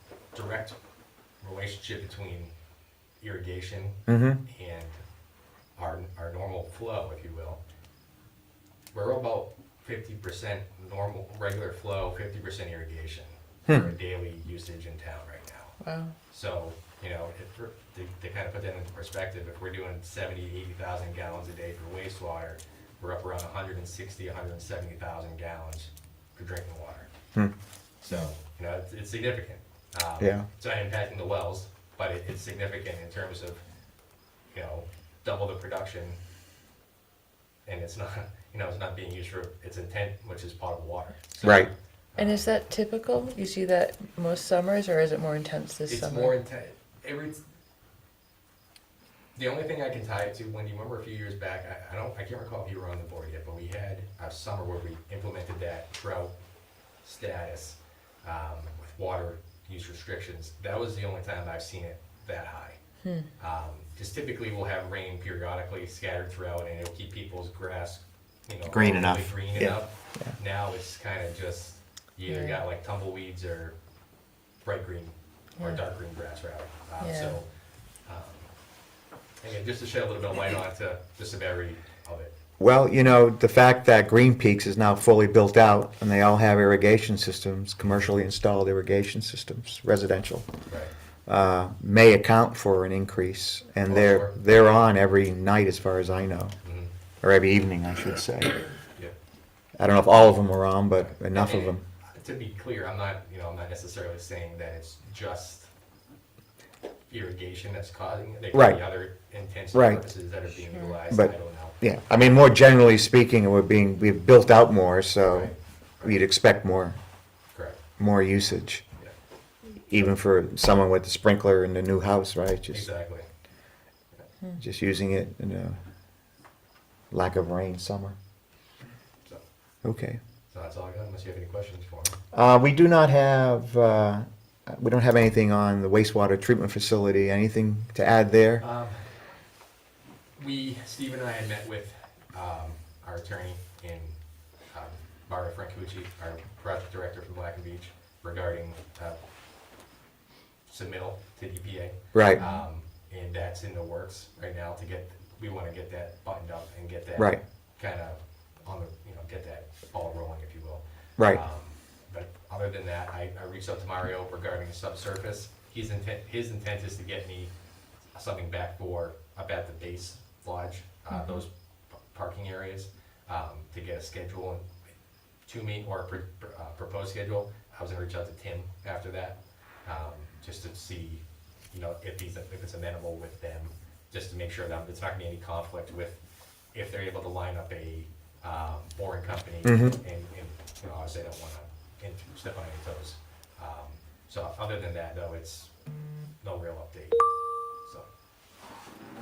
direct relationship between irrigation Mm-hmm, and our, our normal flow, if you will, we're about fifty percent normal, regular flow, fifty percent irrigation for daily usage in town right now. Wow. So, you know, if, we're- to, to kind of put that into perspective, if we're doing seventy, eighty thousand gallons a day for wastewater, we're up around hundred and sixty, hundred and seventy thousand gallons for drinking water. So, you know, it's, it's significant. Um, Yeah. It's not impacting the wells, but it, it's significant in terms of, you know, double the production. And it's not, you know, it's not being used for its intent, which is potable water. So, Right. And is that typical? You see that most summers, or is it more intense this it's summer? more intense. Every the only thing I can tie it to, Wendy, remember a few years back, I, I don't, I can't recall if you were on the board yet, but we had a summer where we implemented that drought status um, with water use restrictions. That was the only time I've seen it that Hmm. high. Because typically we'll have rain periodically scattered throughout, and it'll keep people's grass, you know, Green hopefully enough. green Yeah. enough. Now it's kind of just you either Yeah. got like tumbleweeds or bright green or Yeah. dark green grass rather. Um, Yeah. So, um, again, just to shed a little bit of light onto the severity of it. Well, you know, the fact that Green Peaks is now fully built out and they all have irrigation systems, commercially installed irrigation systems, residential, Right. uh, may account for an increase. And they're, Oh, sure. they're on every night as far as I know, Mhm. or every evening, I should say. Yeah. I don't know if all of them are on, but enough of them. And To be clear, I'm not, you know, I'm not necessarily saying that it's just irrigation that's causing it. There could Right. be other intense Right. purposes that are being utilized. But- I don't know. Yeah, I mean, more generally speaking, we're being, we've built out more, so you'd expect more, Correct. more usage. Yeah. even for someone with the sprinkler in the new house, right? Just Exactly. just using it in a lack of rain summer. So, Okay. so that's all I got. Unless you have any questions for me. Uh, we do not have uh, we don't have anything on the wastewater treatment facility. Anything to add there? Um, we, Steve and I had met with, um, our attorney in, um, Barbara Francucci, our project director from Black and Beach, regarding, uh, submittal to DPA. Right. Um, and that's in the works right now to get, we wanna get that buttoned up and get that. Right. Kinda on the, you know, get that ball rolling, if you will. Right. Um, But other than that, I, I reached out to Mario regarding the subsurface. His intent, his intent is to get me something back for, up at the base lodge, uh, those p- parking areas, um, to get a schedule and to me or a pr- pr- uh, proposed schedule. I was gonna reach out to Tim after that, um, just to see, you know, if he's, if it's amenable with them, just to make sure that it's not gonna be any conflict with, if they're able to line up a, um, boring company. And, Mhm. and, you know, obviously I don't wanna in- step on any toes. Um, so other than that though, it's no real update, so.